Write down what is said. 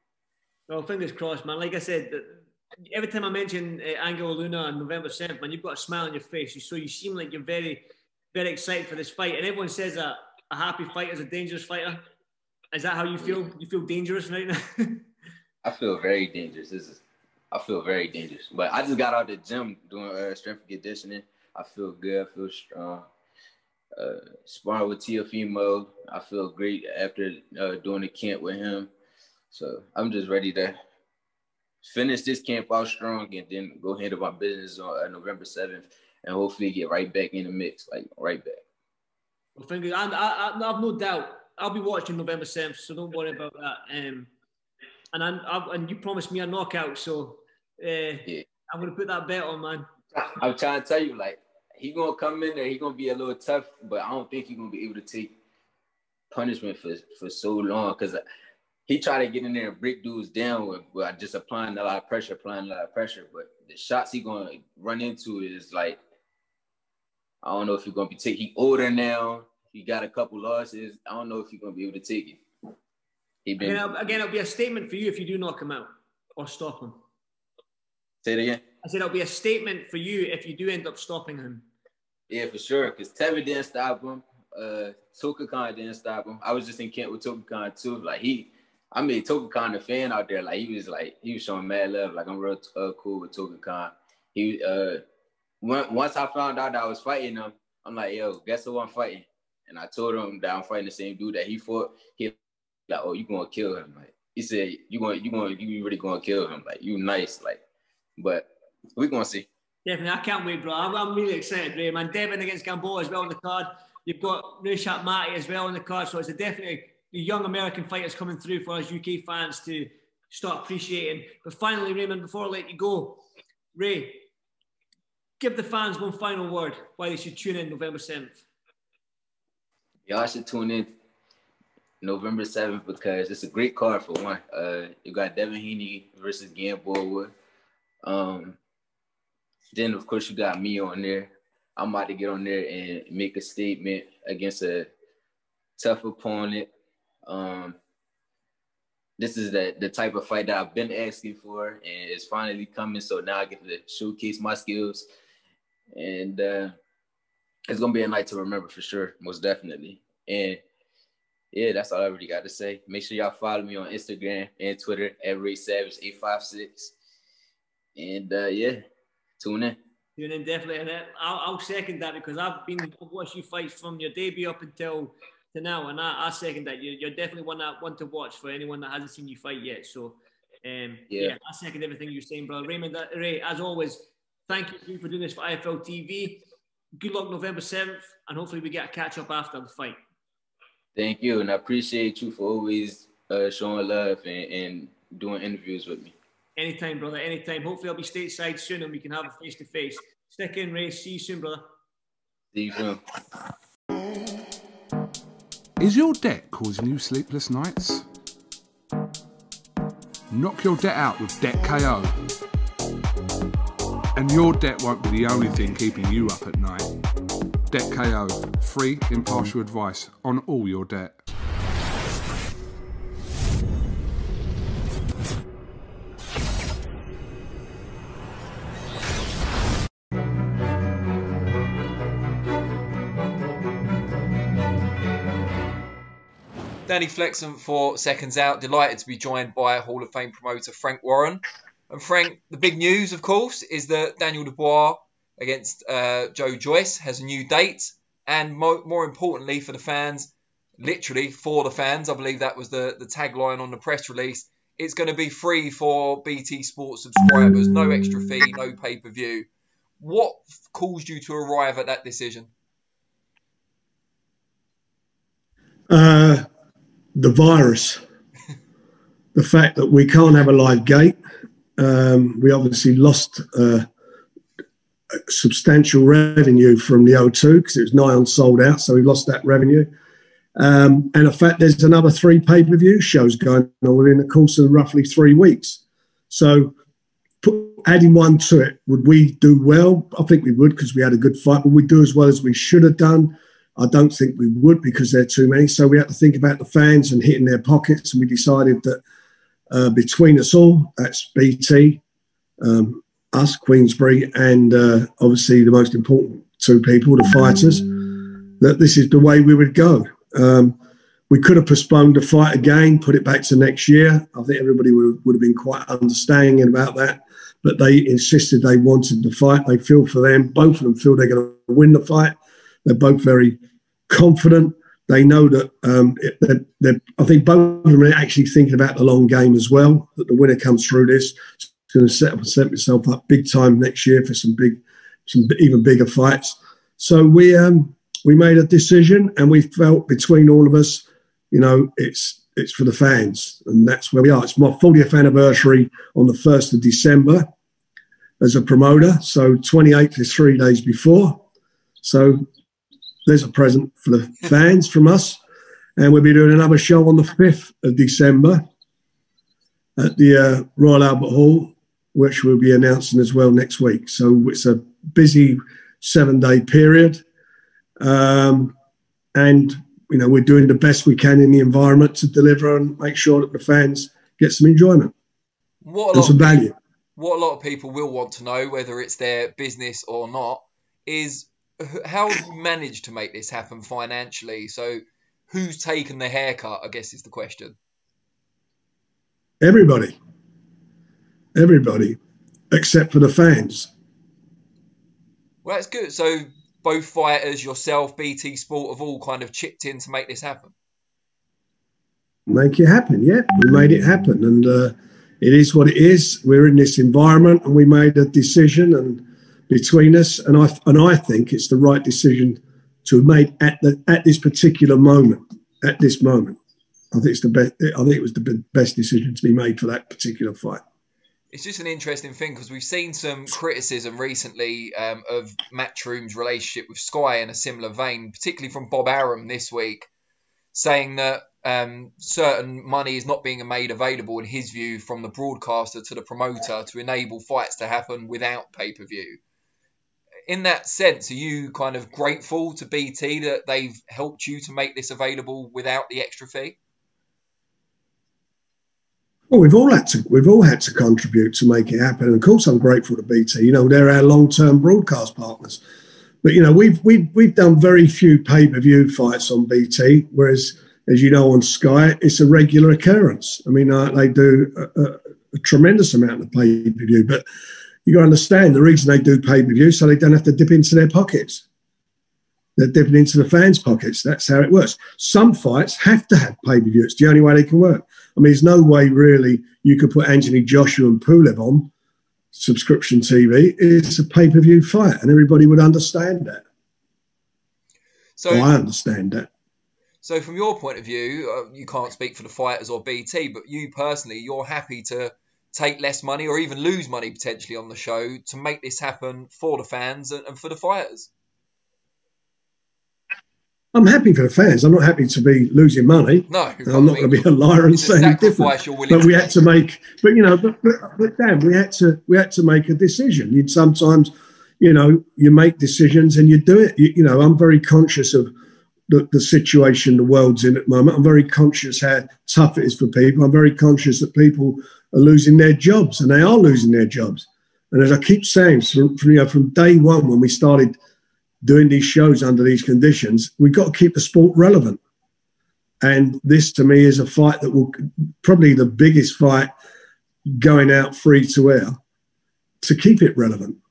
Well, fingers crossed, man. Like I said, every time I mention uh, Angelo Luna on November 7th, man, you've got a smile on your face. You so you seem like you're very, very excited for this fight. And everyone says that a happy fighter is a dangerous fighter. Is that how you feel? You feel dangerous right now? I feel very dangerous. This is, I feel very dangerous. But I just got out the gym doing uh, strength and conditioning. I feel good. I feel strong uh, sparring with Teofimo. I feel great after uh, doing the camp with him. So I'm just ready to finish this camp out strong and then go handle my business on uh, November seventh, and hopefully get right back in the mix, like right back. Well, fingers, and I, I, I've no doubt I'll be watching November seventh, so don't worry about that. Um, and I, I, and you promised me a knockout, so uh, Yeah. I'm gonna put that bet on, man. I'm trying to tell you, like he gonna come in there, he gonna be a little tough, but I don't think he gonna be able to take punishment for for so long because he tried to get in there and break dudes down with, with uh, just applying a lot of pressure, applying a lot of pressure. But the shots he gonna run into is like I don't know if he's gonna be take. He older now. He got a couple losses. I don't know if he's gonna be able to take it. He been Again, it'll- again, it'll be a statement for you if you do knock him out or stop him. say it again. I said it'll be a statement for you if you do end up stopping him. Yeah, for sure. Because Tevin didn't stop him. Uh, Toka Kahn didn't stop him. I was just in camp with Toka Kahn too. Like he, I made Toka Kahn a fan out there. Like he was like he was showing mad love. Like I'm real uh, cool with Toka Kahn. He uh, once I found out that I was fighting him, I'm like, yo, guess who I'm fighting? And I told him that I'm fighting the same dude that he fought. He like, oh, you gonna kill him? Like he said, you gonna you gonna you really gonna kill him? Like you nice, like. But we gonna see. Definitely, I can't wait, bro. I'm, I'm really excited, Ray. Man, Devin against Gamboa as well on the card. You've got Rishat Mati as well on the card. So it's a definitely the young American fighters coming through for us UK fans to start appreciating. But finally, Raymond, before I let you go, Ray, give the fans one final word why they should tune in November 7th. Y'all should tune in November 7th because it's a great card for one. Uh, you got Devin Haney versus Gamboa. Um, then of course you got me on there. I'm about to get on there and make a statement against a tough opponent. Um, this is the the type of fight that I've been asking for, and it's finally coming. So now I get to showcase my skills, and uh, it's gonna be a night to remember for sure, most definitely. And yeah, that's all I really got to say. Make sure y'all follow me on Instagram and Twitter at Ray Savage eight five six. And uh, yeah, tune in. Tune in definitely, and uh, I'll, I'll second that because I've been I've watched you fight from your debut up until to now, and I, I second that. You're, you're definitely one that one to watch for anyone that hasn't seen you fight yet. So, um, yeah. Yeah. I second everything you're saying, brother Raymond. uh, Ray, as always, thank you for doing this for IFL TV. Good luck November seventh, and hopefully we get a catch up after the fight. Thank you, and I appreciate you for always uh, showing love and, and doing interviews with me. Anytime, brother. Anytime. Hopefully, I'll be stateside soon, and we can have a face to face. Stick in, Ray. See you soon, brother. See you soon. Is your debt causing you sleepless nights? Knock your debt out with Debt KO. And your debt won't be the only thing keeping you up at night. Debt KO, free, impartial advice on all your debt. Danny Flexen for Seconds Out. Delighted to be joined by Hall of Fame promoter Frank Warren. And Frank, the big news, of course, is that Daniel Dubois against uh, Joe Joyce has a new date. And mo- more importantly, for the fans, literally for the fans, I believe that was the, the tagline on the press release. It's going to be free for BT Sports subscribers, no extra fee, no pay per view. What caused you to arrive at that decision? Uh, the virus, the fact that we can't have a live gate. Um, we obviously lost uh, substantial revenue from the O2 because it was nigh on sold out, so we lost that revenue. Um, and the fact there's another three pay per view shows going on within the course of roughly three weeks. So, adding one to it, would we do well? I think we would because we had a good fight. Would we do as well as we should have done? I don't think we would because there are too many. So we had to think about the fans and hitting their pockets. And we decided that uh, between us all, that's BT, um, us, Queensberry, and uh, obviously the most important two people, the fighters, that this is the way we would go. Um, we could have postponed the fight again, put it back to next year. I think everybody would, would have been quite understanding about that. But they insisted they wanted the fight. They feel for them. Both of them feel they're going to win the fight. They're both very confident. They know that um, they're, I think both of them are actually thinking about the long game as well, that the winner comes through this. it's going to set, set myself up big time next year for some big, some even bigger fights. So we um, we made a decision, and we felt between all of us, you know, it's it's for the fans, and that's where we are. It's my 40th anniversary on the 1st of December as a promoter. So 28th is three days before. So there's a present for the fans from us. And we'll be doing another show on the 5th of December at the uh, Royal Albert Hall, which we'll be announcing as well next week. So it's a busy seven day period. Um, and, you know, we're doing the best we can in the environment to deliver and make sure that the fans get some enjoyment What a and lot some of value. people, what a lot of people will want to know, whether it's their business or not, is how have you managed to make this happen financially? So, who's taken the haircut? I guess is the question. Everybody. Everybody, except for the fans. Well, that's good. So, both fighters, yourself, BT Sport, have all kind of chipped in to make this happen. make it happen. Yeah, we made it happen, and uh, it is what it is. We're in this environment, and we made a decision, and between us, and I and I think it's the right decision to have made at the at this particular moment. At this moment, I think it's the best. I think it was the best decision to be made for that particular fight. It's just an interesting thing because we've seen some criticism recently um, of Matchroom's relationship with Sky in a similar vein, particularly from Bob Arum this week, saying that um, certain money is not being made available, in his view, from the broadcaster to the promoter to enable fights to happen without pay per view. In that sense, are you kind of grateful to BT that they've helped you to make this available without the extra fee? Well, we've all had to we've all had to contribute to make it happen. And of course, I'm grateful to BT. You know, they're our long-term broadcast partners. But you know, we've we've we've done very few pay-per-view fights on BT, whereas, as you know, on Sky, it's a regular occurrence. I mean, uh, they do a, a, a tremendous amount of pay-per-view. But you got to understand the reason they do pay-per-view, so they don't have to dip into their pockets. They're dipping into the fans' pockets. That's how it works. Some fights have to have pay-per-view. It's the only way they can work. I mean, there's no way really you could put Anthony Joshua and Pulev on subscription TV. It's a pay-per-view fight, and everybody would understand that. So Well, I understand that. So, from your point of view, uh, you can't speak for the fighters or BT, but you personally, you're happy to take less money or even lose money potentially on the show to make this happen for the fans and, for the fighters. I'm happy for the fans. I'm not happy to be losing money. No, And I'm not going to be a liar and say different. But we had to make. But you know, but, but, but Dan, we had to we had to make a decision. You'd sometimes, you know, you make decisions and you do it. You, you know, I'm very conscious of the, the situation the world's in at the moment. I'm very conscious how tough it is for people. I'm very conscious that people are losing their jobs, and they are losing their jobs. And as I keep saying, from, from you know, from day one when we started doing these shows under these conditions, we've got to keep the sport relevant. And this, to me, is a fight that will probably the biggest fight going out free to air to keep it relevant